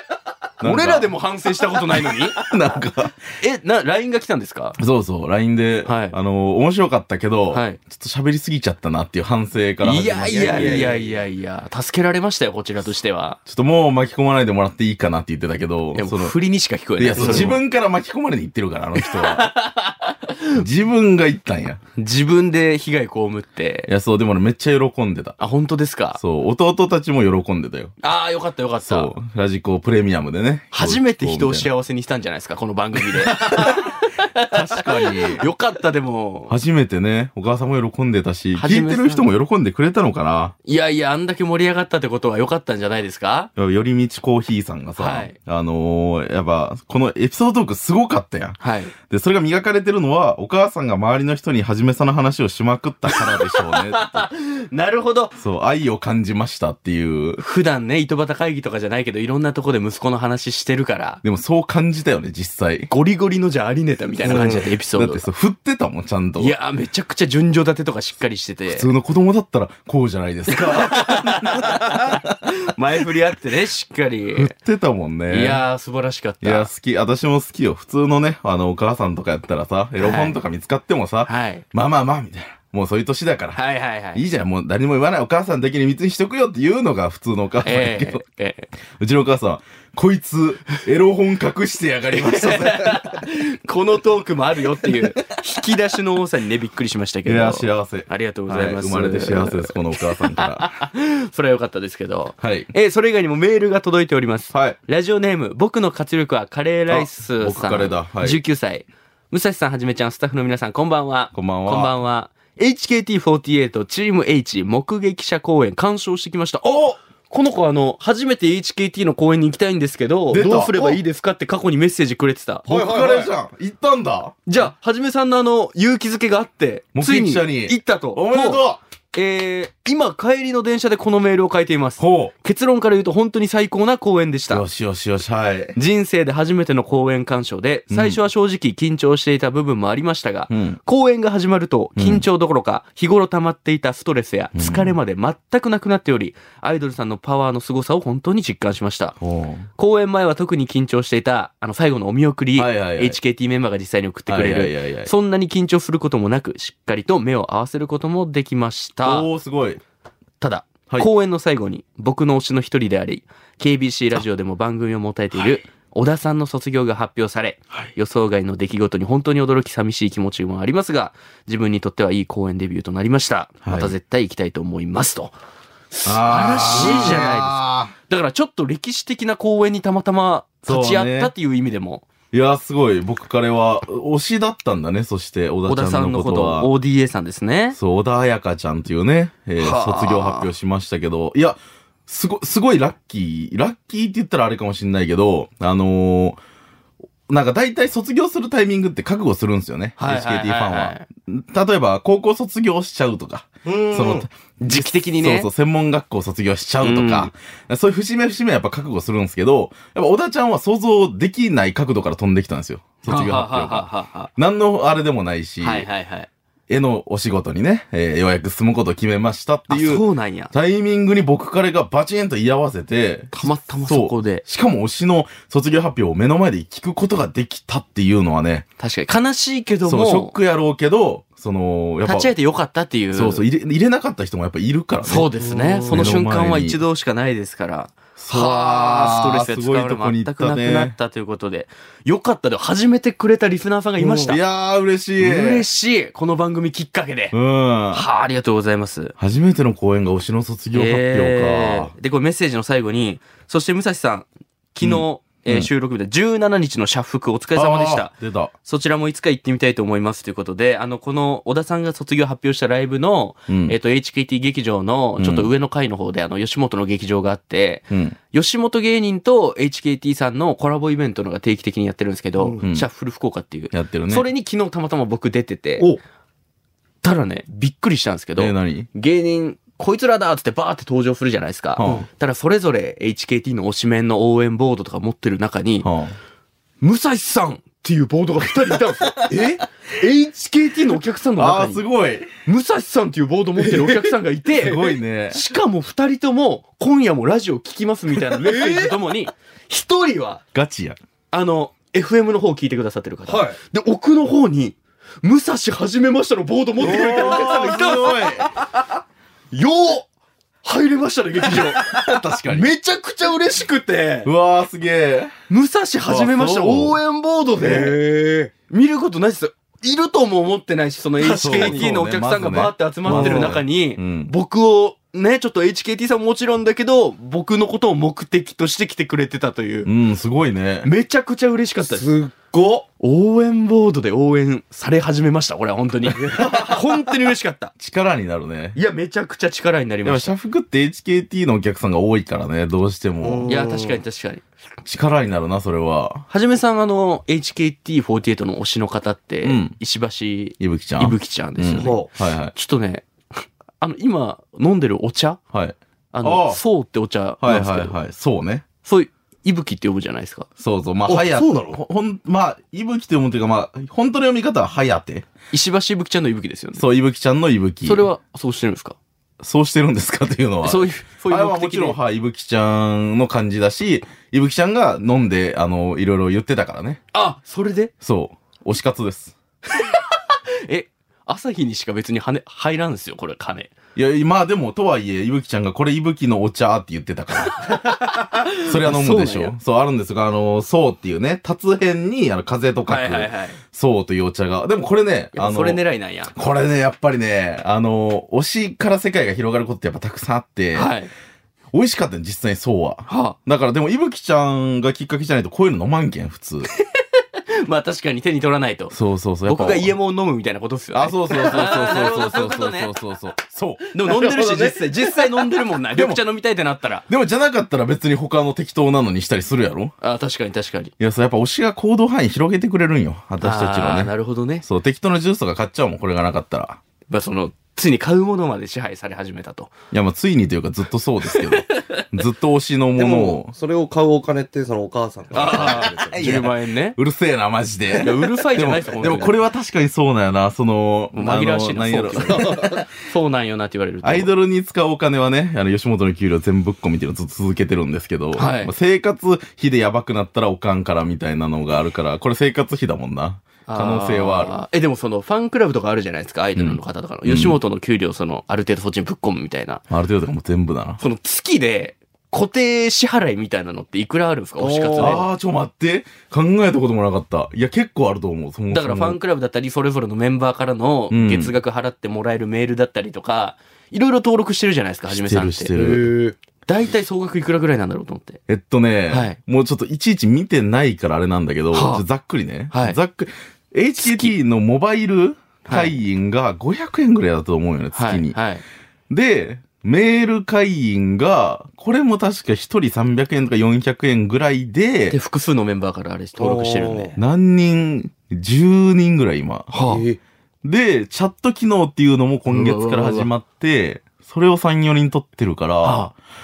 なんか俺らでも反省したこと ないのになんか、 え、な、LINE が来たんですかそうそう、LINE で、はいあの、面白かったけど、はいちょっと喋りすぎちゃったなっていう反省からい始まっやて。いやいやいやいや、助けられましたよ、こちらとしては。ちょっともう巻き込まないでもらっていいかなって言ってたけどいや、、その、振りにしか聞こえないい。や、そうそれ自も分から巻き込まれて言ってるから、あの人は。 自分が言ったんや。自分で被害被っいて。や、そう、でもね、めっちゃ喜んでた。あ、本当ですかそう、弟たちも喜んでたよ。ああ、よかったよかっそた。う、ラジコプレミアムでね。初めて人を合幸せにしたんじゃないですか、この番 組で。確かに。よかった、でも。初めてね、お母さんも喜んでたし、はじ聞めいさんてる人も喜んでくれたのかないやいや、あんだけ盛り上がったってことはよかったんじゃないですかよりみちコーヒーさんがさ、はいあのーやっぱ、このエピソードトークすごかったやん。はい。で、それが磨かれてるのは、お母さんが周りの人にはじめさの話をしまくったからでしょうねって。 なるほど。 そう、愛を感じましたっていう。普段ね、糸端会議とかじゃないけど、いろんなとこで息子の話してるから、でもそう感じたよね、実際。ゴリゴリのじゃありネタみたいな感じだった、エピソだーっドて。そう、振ってたもん、ちゃんと。いやー、めちゃくちゃ順序立てとかしっかりしてて普、通の子供だったら、こうじゃないですか。前振りあってね、しっかり。振ってたもん ね。いやー、素晴らしかっいや、た。好き。私も好きよ。普通のね、あの、お母さんとかやったらさ、エロ本とか見つかってもさ、はい。まあまあまあ、みたいな。もうそういう年だから。、はいはいはいいい。じゃん、もう何も言わないお母さん的に密にしとくよっていうのが普通のお母さんやけえど、ええうちのお母さんは、こいつ、エロ本隠してやがりましたぜ。えこのトークもあるよっていう、引き出しの多さにね、びっくりしましたいけど。や、幸せ。ありがとうございますは生まれて幸せです、このお母さんから。それは良かったですけど。はい。えーそれ以外にもメールが届いております。はい。ラジオネーム、僕の活力はカレーライスさん。あ僕カレーだはい19歳。武蔵さんはじめちゃん、スタッフの皆さん、こんばんは。こんばんはこんばんは。HKT48 チーム H 目撃者公演鑑賞してきました。おこの子あの、初めて HKT の公演に行きたいんですけど、出たどうすればいいですかって過去にメッセージくれてた。僕からじゃん。行ったんだ。じゃあ、はじめさんのあの、勇気づけがあって、目つい撃に者に行ったと。おめでとうもうえー今帰りの電車でこのメールを書いています。ほ結論から言うと本当に最高な公演でしう。たよ。しよしよし、はい。人生で初めての公演鑑賞で、最初は正直緊張していた部分もありましたが、うん。公演が始まると緊張どころか、日頃溜まっていたストレスや疲れまで全くなくなっており、アイドルさんのパワーの凄さを本当に実感しました。ほ公演前は特に緊張していた、あの最後のお見送り、はいはいはい HKT メンバーが実際に送ってくれはいはいはいはる、いそんなに緊張することもなく、しっかりと目を合わせることもできました。おー、すごい。ただ、はい公演の最後に僕の推しの一人であり KBC ラジオでも番組を持たれている、小田さんの卒業が発表され、予想外の出来事に本当に驚き寂しい気持ちもありますが、自分にとってはいい公演デビューとなりました。はいまた絶対行きたいと思いますと。素晴らしいじゃないですか。だからちょっと歴史的な公演にたまたま立ち会ったっていう意味でも、いや、すごい。僕彼は、推しだったんだね。そして、小小田田ちゃさんんののここととは。を ODA さんですね。そう、小田彩香ちゃんっていうね、えーはあ卒業発表しましたけど、いや、すご、すごいラッキー、ラッキーって言ったらあれかもしんないけど、あのーなんか大体卒業するタイミングって覚悟するんですよね。はいはい HKT はいはフいァンは。例えば、高校卒業しちゃうとか、そその、時期的にね。そうそう、専門学校卒業しちゃうとか、そういう節目節目はやっぱ覚悟するんですけど、やっぱ小田ちゃんは想像できない角度から飛んできたんですよ。卒業発はは表はが。はは何のあれでもないし、はいはいはい。絵のお仕事にね、えーようやく住むことを決めましたってあ、いうそうなんや。タイミングに僕彼がバチンと居合わせて、たまたまそこで。しかも推しの卒業発表を目の前で聞くことができたっていうのはね、確かに。悲しいけどそう、ショッも、クやろうけど、その、やっぱ、立ち会えてよかったっていう。そうそう入れ、入れなかった人もやっぱいるからね。そうですね。その瞬間は一度しかないですから。そうはあ、ストレスすがご使いうとこのに全行っくなたくなっね。たということで。よかったで、始めてくれたリスナーさんがいました。いやー、嬉しい。嬉しい。しい。この番組きっかけで。うん。はあ、ありがとうございます。初めての公演が推しの卒業発表か。えーで、これメッセージの最後に、そして武蔵さん、昨日、えーうん収録日で17日の社服お疲れ様でしたあ。ー。出た。そちらもいつか行ってみたいと思いますということで、あの、この小田さんが卒業発表したライブの、うんえっ、と、HKT 劇場のちょっと上の階の方で、あの、吉本の劇場があって、うん。吉本芸人と HKT さんのコラボイベントのが定期的にやってるんですけど、んシャッフル福岡っていう。やってるね。それに昨日たまたま僕出てて、おたらね、びっくりしたんですけど、えー、何芸人、こいつらだっつってバーって登場するじゃないですか。はただそれぞれ HKT の推しメンの応援ボードとか持ってる中に、はあ武蔵さんっていうボードが2人いたんで すよ。え ?HKT のお客さんのあ中あー、すに、ごい。武蔵さんっていうボード持ってるお客さんがいて、 すごい ね。しかも2人とも、今夜もラジオ聞きますみ たいなメッセージとともに、1人は、ガチや。あの、FM の方を聞いてくださってる方。はいで、奥の方に、武蔵始めましたのボード持ってくれてるお客さんがいたんですよ。よう入れましたね、劇場。 確かに。めちゃくちゃ嬉しくてう、わー、すげえ。武蔵始めましたあそう応援ボードで、え見ることないですよ。いるとも思ってないし、そのそうそう HKT のお客さんがバねまずねーって集まってる中にまずねうん、僕を、ね、ちょっと HKT さんももちろんだけど、僕のことを目的として来てくれてたというう、ん、すごいね。めちゃくちゃ嬉しかったー、です。すっご応援ボードで応援され始めました、これは本当に。本当に嬉しかった。力になるね。いや、めちゃくちゃ力になりやっまぱ、した。社服って HKT のお客さんが多いからね、どうしてうんも。いや、確かに確かに。力になるな、それは。はじめさん、あの、HKT48 の推しの方ってうん、石橋いぶきちゃん。いぶきちゃんですよね。うんほはいはい。ちょっとね、あの、今飲んでるお茶はい。あの、ああそうってお茶はなんいですけはど、いはい。そうね。そういう、いぶきって呼ぶじゃないですか。そうそう。まあ、あはや、そうなのほほん、まあ、いぶきというもんというか、まあ、本当の読み方ははやて。石橋いぶきちゃんのいぶきですよね。そう、いぶきちゃんのいぶき。それ、は、そうしてるんですかそうしてるんですかっていうのは。そういう、そういうあれは目も的ちで。ろん、はい、いぶきちゃんの感じだし、いぶきちゃんが飲んで、あの、いろいろ言ってたからね。あ、それでそう。推し活です。え、朝日にしか別に羽入らんですよ、これ、金。いや、まあでも、とはいえ、いぶきちゃんがこれいぶきのお茶って言って たから。それは飲むでしそうなょ。そう、あるんですが、あの、そうっていうね、達編に、あの、風と書く、はい。そうというお茶が。でもこれね、やっあぱの、それ狙いなんや。これね、やっぱりね、あの、推しから世界が広がることってやっぱたくさんあって、はい。美味しかったね、実際にそうは。はだからでも、いぶきちゃんがきっかけじゃないとこういうの飲まんけん、普通。あ、まあ確かに手に取らないと。そうそうそう。やっぱ僕が家も飲むみたいなことっすよね。あ、そうそうそうそうそうそう なるほどそうそうそうそう。そう。でも飲んでるし、なるほどね実際、実際飲んでるもんな。で緑も茶飲みたいってなったら。でもじゃなかったら別に他の適当なのにしたりするやろあ、確かに確かに。いや、そう、やっぱ推しが行動範囲広げてくれるんよ。私たちあーのなね。るほどね。そう、適当なジュースとか買っちゃうもん、これがなかったら。まあその、ついに買うものまで支配され始めたと。いや、まあ、ついにというかずっとそう ですけど。ずっと推しのうでものを、。もそれを買うお金って、そのお母さんから。 10万円ね。うるせえな、マジで。いや、うるさいじゃでなも、いですか、でもこれは確かにそうなんやな。その、本当に紛らわしいあのな。なんそやうろって言われる そうなんよなって言われると。アイドルに使うお金はね、あの、吉本の給料全部ぶっ込みっていうのをずっと続けてるんですけど、はいまあ生活費でやばくなったらおかんからみたいなのがあるから、これ生活費だもんな。可能性はある。る。え、でもその、ファンクラブとかあるじゃないですか、アイドルの方とかの。うん吉本の給料、その、ある程度そっちにぶっ込むみたいな。ある程度とかもう全部だな。その、月で、固定支払いみたいなのっていくらあるんですか推し活で。ああ、ちょ、待って。考えたこともなかった。いや、結構あると思う。そもそもだからファンクラブだったり、それぞれのメンバーからのうん月額払ってもらえるメールだったりとか、いろいろ登録してるじゃないですか、はじめさんっ。しててるしてるー大体総額いくらぐらいなんだろうと思って。えっとね、はいもうちょっといちいち見てないからあれなんだけど、はあちょざっくりね。はいざっくり。HKT のモバイル会員が500円ぐらいだと思うよはね、月い。に。はい。で、メール会員が、これも確か1人300円とか400円ぐらいで、で、複数のメンバーからあれ登録してるんで。何人 ?10 人ぐらい今。えはーで、チャット機能っていうのも今月から始まって、それを3、4人取ってるから、あ。は